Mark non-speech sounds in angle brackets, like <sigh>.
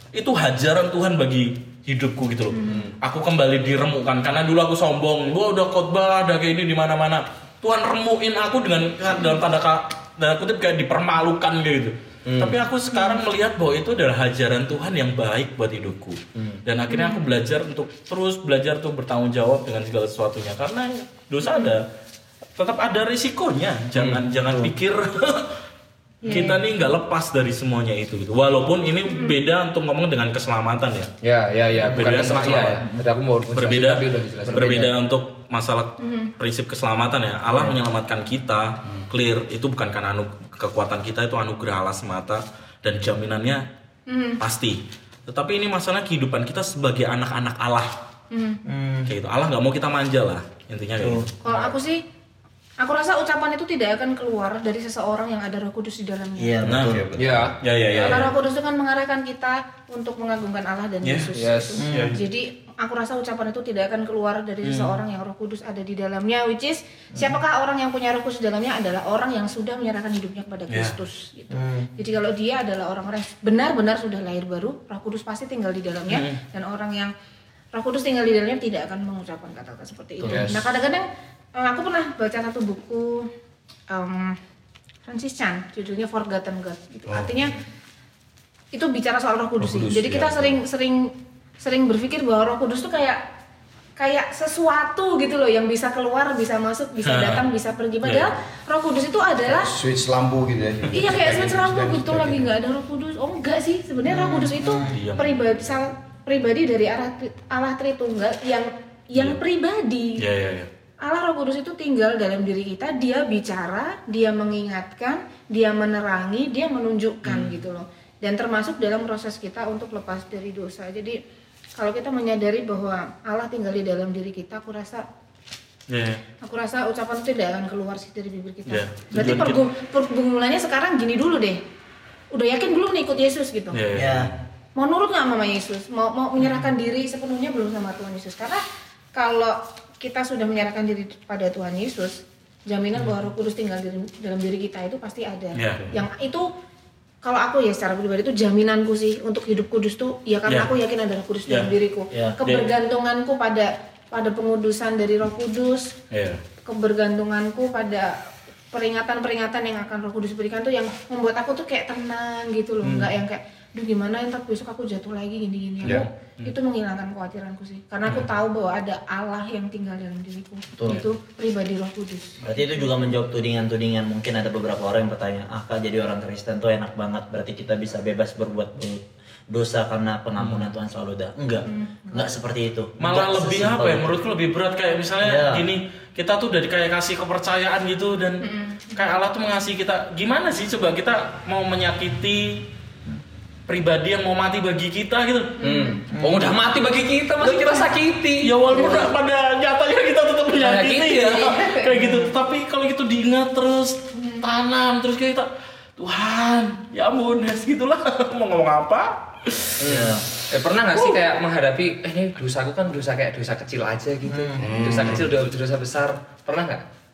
itu hajaran Tuhan bagi hidupku gitu loh. Aku kembali diremukkan karena dulu aku sombong, gua udah khotbah, ada kayak ini di mana-mana. Tuhan remuin aku dengan dalam tanda ka- dalam kutip kayak dipermalukan kayak gitu. Tapi aku sekarang melihat bahwa itu adalah ajaran Tuhan yang baik buat hidupku. Dan akhirnya aku belajar untuk terus belajar untuk bertanggung jawab dengan segala sesuatunya karena dosa ada tetap ada risikonya. Jangan jangan pikir <laughs> kita nih nggak lepas dari semuanya itu gitu. Walaupun ini beda untuk ngomong dengan keselamatan ya. Ya, ya, ya. Bukan Berbeda sama ya. ya. Aku mau berbeda tapi udah dijelasin. berbeda untuk masalah prinsip keselamatan ya. Allah menyelamatkan kita. Clear. Itu bukan karena anu, kekuatan kita itu anugerah Allah semata dan jaminannya pasti. Tetapi ini masalah kehidupan kita sebagai anak-anak Allah. Kayak gitu. Allah nggak mau kita manja lah intinya gitu. Kalau aku sih, aku rasa ucapan itu tidak akan keluar dari seseorang yang ada Roh Kudus di dalamnya. Iya nah betul. Ya. ya ya ya, Karena ya. Roh Kudus itu kan mengarahkan kita untuk mengagungkan Allah dan Yes, Yesus. yes, gitu. yeah. Jadi aku rasa ucapan itu tidak akan keluar dari seseorang yang Roh Kudus ada di dalamnya, which is siapakah orang yang punya Roh Kudus di dalamnya adalah orang yang sudah menyerahkan hidupnya kepada Yeah. Kristus. Gitu. Jadi kalau dia adalah orang-orang yang benar-benar sudah lahir baru, Roh Kudus pasti tinggal di dalamnya, dan orang yang Roh Kudus tinggal di dalamnya tidak akan mengucapkan kata-kata seperti itu. Yes. Nah kadang-kadang eh, aku pernah baca satu buku em, Francis Chan, judulnya Forgotten God. Gitu. Artinya itu bicara soal Roh Kudus, sih. Jadi kita sering sering berpikir bahwa Roh Kudus tuh kayak kayak sesuatu gitu loh yang bisa keluar, bisa masuk, bisa datang, bisa pergi. Padahal Roh Kudus itu adalah Switch lampu gitu ya. Iya kayak switch lampu gitu lagi nggak ada Roh Kudus. Oh enggak sih, sebenarnya Roh Kudus itu Diam. pribadi sal- pribadi dari Allah, Allah Tritunggal yang yang pribadi. ya ya ya Allah Roh Kudus itu tinggal dalam diri kita, dia bicara, dia mengingatkan, dia menerangi, dia menunjukkan gitu loh. Dan termasuk dalam proses kita untuk lepas dari dosa. Jadi kalau kita menyadari bahwa Allah tinggal di dalam diri kita, aku rasa ya ya. aku rasa ucapan itu tidak akan keluar sih dari bibir kita. Ya, Berarti pergum- pergumulannya sekarang gini dulu deh. Udah yakin belum nih ikut Yesus gitu? ya, ya. Ya. Mau nurut nggak sama Yesus? Mau mau menyerahkan diri sepenuhnya belum sama Tuhan Yesus? Karena kalau kita sudah menyerahkan diri pada Tuhan Yesus, jaminan bahwa Roh Kudus tinggal di dalam diri kita itu pasti ada. Ya. Yang itu kalau aku ya secara pribadi itu jaminanku sih untuk hidup kudus tuh ya karena Ya. aku yakin ada Roh Kudus Ya. dalam diriku. Ya. Kebergantunganku pada pada pengudusan dari Roh Kudus, Ya. kebergantunganku pada peringatan-peringatan yang akan Roh Kudus berikan tuh yang membuat aku tuh kayak tenang gitu loh, nggak yang kayak, duh gimana entar besok aku jatuh lagi gini-gini. Ya. Aku itu menghilangkan kekhawatiranku sih, karena aku tahu bahwa ada Allah yang tinggal dalam diriku, Betul. itu pribadi Roh Kudus. Berarti itu juga menjawab tudingan-tudingan mungkin ada beberapa orang yang bertanya, ah kak jadi orang Kristen tuh enak banget, berarti kita bisa bebas berbuat dosa karena pengampunan Tuhan selalu ada. Enggak, enggak seperti itu. malah Enggak lebih apa ya itu. menurutku lebih berat kayak misalnya Iya. gini kita tuh udah kayak kasih kepercayaan gitu dan kayak Allah tuh mengasihi kita gimana sih coba kita mau menyakiti pribadi yang mau mati bagi kita gitu Hmm. Oh, udah mati bagi kita masih kita sakiti. ya walaupun pada nyatanya kita tetap menyakiti ya kayak gitu tapi kalau gitu diingat terus tanam terus kayak kita Tuhan ya ampun ya segitulah <laughs> mau ngomong apa Iya. Eh, pernah gak sih kayak menghadapi eh, ini dosaku kan dosa kayak dosa kecil aja gitu. Dosa kecil udah dosa besar. Pernah nggak